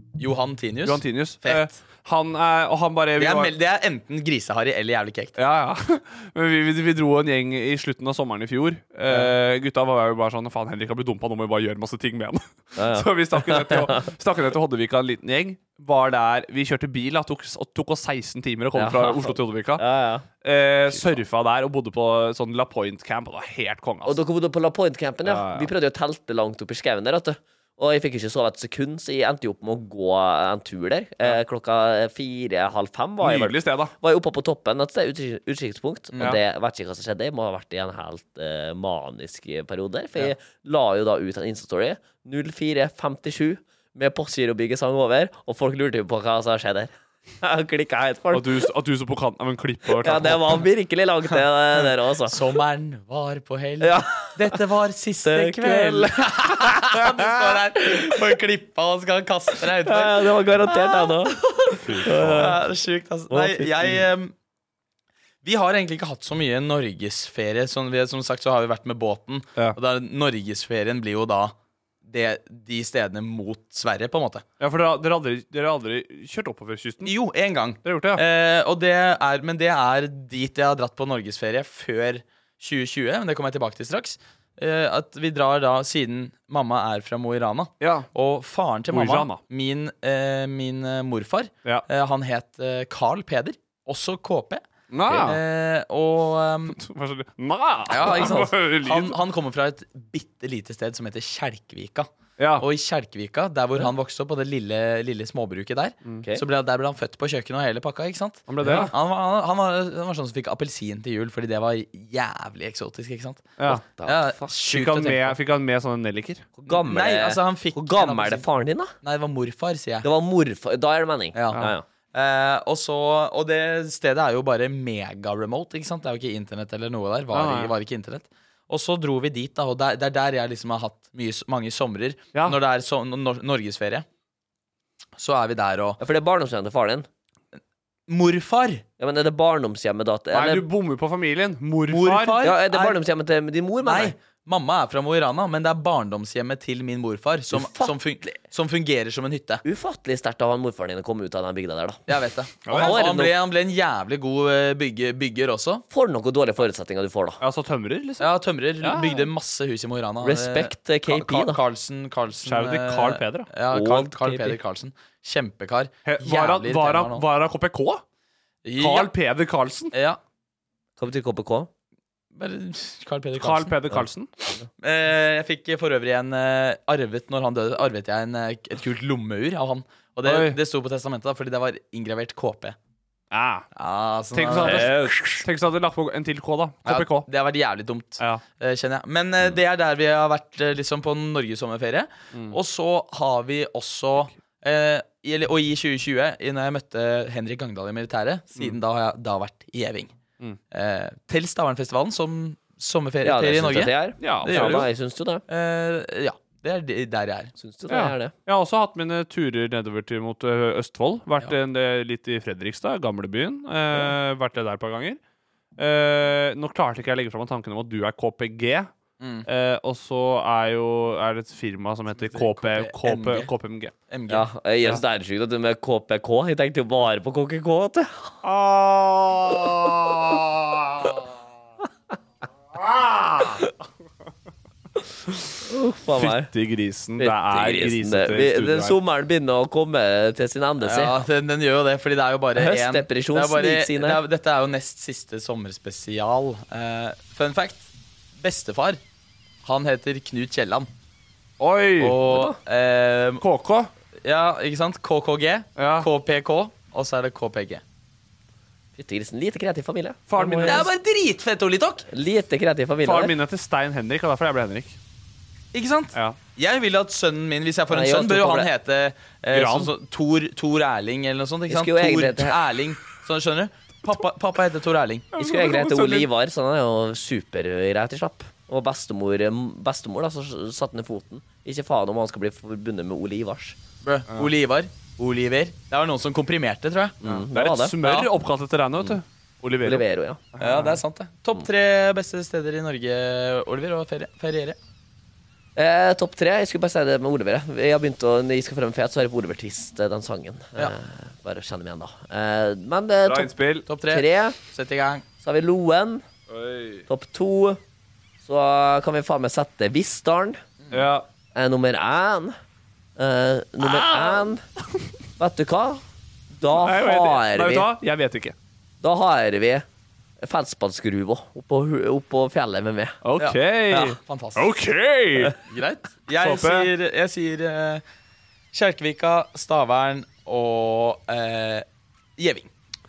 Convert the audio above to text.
Johan Tinius. Johan Tinius. Fett. Eh, han er, og han bare vi Det er, var- mel- det er enten griseharry eller jævlig kekt. Ja, ja. Men vi, vi, vi dro en gjeng i slutten av sommeren i fjor. Eh, gutta var jo bare sånn Faen, Henrik har blitt dumpa, nå må vi bare gjøre masse ting med han. Så vi stakk ned til, stakk ned til Hoddevika, en liten gjeng. Var der, Vi kjørte bil, da, tok, tok oss 16 timer å komme fra Oslo til Hoddevika. Eh, surfa der og bodde på sånn La Point Camp. og Det var helt konge. Og Altså. dere bodde på La Point-campen, ja. Ja, ja. Vi prøvde jo å telte langt opp i skauen der, vet du. Og jeg fikk jo ikke sove et sekund, så jeg endte jo opp med å gå en tur der. Eh, klokka fire-halv fem var jeg vel. Nydelig sted, da. Var jeg oppe på toppen et sted, utkik- utkikkspunkt, Ja. og det vet ikke hva som skjedde. Jeg må ha vært i en helt eh, manisk periode der, for jeg la jo da ut en Insta-story 0457 med Postgirobygget sang over, og folk lurte jo på hva som skjedde der. Klikka helt At folk. du, at du så på kanten av en klippe. og Ja, klarte det å- var virkelig langt ned eh, der også. Sommeren var på hell. Ja. Dette var siste Siste kveld. kveld. du står der på klippa og skal kaste deg utfor. Ja, det var garantert det nå. Ja, det er sjukt, altså. Å, Nei, fy jeg ehm, Vi har egentlig ikke hatt så mye norgesferie. Som, vi, som sagt så har vi vært med båten. Ja. Og da, norgesferien blir jo da det, de stedene mot Sverige, på en måte. Ja, for dere, dere, har aldri, dere har aldri kjørt oppover kysten? Jo, én gang. Dere har gjort det, ja? Eh, og det er, men det er dit jeg har dratt på norgesferie før 2020. Men det kommer jeg tilbake til straks. Eh, at vi drar da siden mamma er fra Mo i Rana. Ja. Og faren til Mo i mamma, Rana. min, eh, min eh, morfar, Ja. eh, han het eh, Carl Peder. Også KP. Nå, ja. Eh, og ehm, Hva sa du? Nå, ja, ikke sant? Lyd. Han, han kommer fra et bitte lite sted som heter Kjelkvika. ja. Og i Kjelkvika, der hvor han vokste opp, på det lille, lille småbruket der, Mm. Ok. så ble, der ble han født på kjøkkenet og hele pakka. ikke sant? Han ble det, ja. han, var, han, var, han var sånn som fikk appelsin til jul, fordi det var jævlig eksotisk. ikke sant? ja. Ja, Fikk, sjukt å han tenke med, på. fikk han med sånne nelliker? Hvor gammel, Nei, er- altså, han fikk hvor gammel er det faren din, da? Nei, det var morfar, sier jeg. Det var morfar Da er det mening. Ja. Ja, ja. Eh, og, så, og det stedet er jo bare mega-remote. ikke sant? Det er jo ikke internett eller noe der. Var, Nei, nei. var ikke internett. Og så dro vi dit, da, og der- det er der jeg liksom har hatt mye, mange somrer. Ja. Når det er so nor norgesferie, så er vi der og Ja, For det er barndomshjemmet til faren din? Morfar! Ja, men Er det barndomshjemmet da til- Nei, eller- du bommer på familien. Morfar. Morfar? Ja, er det er- barndomshjemmet til din mor, mener Nei, jeg? mamma er fra Mo i Rana, men det er barndomshjemmet til min morfar som, som, fun Ufattelig. som fungerer som en hytte. Ufattelig sterkt av han morfaren din å komme ut av den bygda der, da. Jeg vet det. Ja, Og ja. han, Var det han, ble, han ble en jævlig god eh, bygge, bygger også. For noen dårlige forutsetninger du får, da. Altså tømrer, liksom? Ja, tømrer. Bygde masse hus i Mo i Rana. Eh, Respekt eh, til Ka- KP, Ka- da. Carlsen, Carlsen Shout out til eh, Carl Peder, da. Ja, Og Carl, Carl KP. Peder Carlsen. Kjempekar. He, var, han, Jævlig irriterende var, nå. han, var han KPK? Carl Peder Karlsen? Ja. ja. Hva betyr KPK? Bare Carl Peder Carl Carlsen. Peder Karlsen? Eh, jeg fikk for øvrig en eh, arvet når han døde, arvet jeg en, eh, et kult lommeur av han. Og det, Oi. det sto på testamentet, da, fordi det var inngravert KP. Ja. Ja, sånn, Tenk hvis han Eh, hadde- tenk hvis han hadde lagt på en til K, da. KPK. Ja, det har vært jævlig dumt, Ja. eh, kjenner jeg. Men eh, det er der vi har vært eh, liksom på norgessommerferie. Mm. Og så har vi også eh, i- eller- Og i 2020, i- når jeg møtte Henrik Gangdal i Mm. militæret, siden da har jeg da vært i Gjeving. Eh, til Stavernfestivalen som sommerferie Ja, ferie det i syns jeg Norge. det er. Ja, det Ja, gjør du. da, jeg syns jo det. Eh, ja, det er de- der jeg er. Syns jo det Ja. er det. Jeg har også hatt mine turer nedover til mot ø, Østfold. Vært en del, litt i Fredrikstad, gamlebyen. Uh, vært der et par ganger. Eh, nå klarte ikke jeg å legge fram tanken om at du er KPG. Eh, og så er jo er det et firma som heter KP, KP, KPMG. KPMG. MG. Ja, jeg synes det er sjukt at du med KPK Jeg tenkte jo bare på KKK, vet du. Ah! Ah! Faen meg. Fytti grisen, det er Fytti grisen, det. grisete Vi- studio den her. Sommeren begynner å komme til sin ende, si. Ja, den, den gjør jo det, fordi det er jo bare én Høstdepresjon det er bare- sniker seg inn det her. er- Dette er jo nest siste sommerspesial. Eh, fun fact. Bestefar, han heter Knut Kielland. Oi! Og eh, KK. Ja, ikke sant? KKG, Ja. KPK, og så er det KPG. Fytti grisen. Lite kreativ familie. Faren min, Det er bare dritfett, Olitok! Lite kreativ familie. faren der. min heter Stein Henrik, og derfor jeg ble Henrik. Ikke sant? Ja. Jeg vil at sønnen min, hvis jeg får en Nei, jeg sønn, bør tror jo på han det. hete eh, Gran. sånn, som Tor, Tor Erling eller noe sånt. Jeg Ikke sant? skulle jo egentlig hete- Tor Erling. Sånn, skjønner du? Pappa, pappa heter Tor Erling. Jeg skulle egentlig hete Olivar, så sånn, han er jo supergreit i slapp. Og bestemor, eh, bestemor da, så satte ned foten. Ikke faen om han skal bli forbundet med Olivars. Brø. Olivar. Oliver. Det var noen som komprimerte, tror jeg. Mm, Det er et var smør Ja. oppkalt etter deg nå, vet du. Olivero. Olivero, ja. Ja, det er sant, det. Topp tre beste steder i Norge, Oliver, å ferie- feriere. Eh, Topp tre. Jeg skulle bare si det med Oliver. jeg. Jeg har begynt å, Når jeg skal frem en fet, så er det på Oliver Twist, eh, den sangen. Ja. Eh, bare kjenn dem igjen, da. Eh, men eh, Bra topp innspill. Topp tre. tre, Sett i gang. så har vi Loen. Oi. Topp to, så kan vi faen meg sette Vissdalen. Ja. Eh, nummer én. Eh, nummer én. Vet du hva? Da Nei, jeg vet, har nei, vet du vi hva? Jeg vet ikke. Da har vi Felsbadsgruva oppå, hu- oppå fjellet med meg. OK. Ja, fantastisk. OK! Greit. Jeg Håper. sier, jeg sier eh, Kjerkvika, Stavern og eh, Gjeving.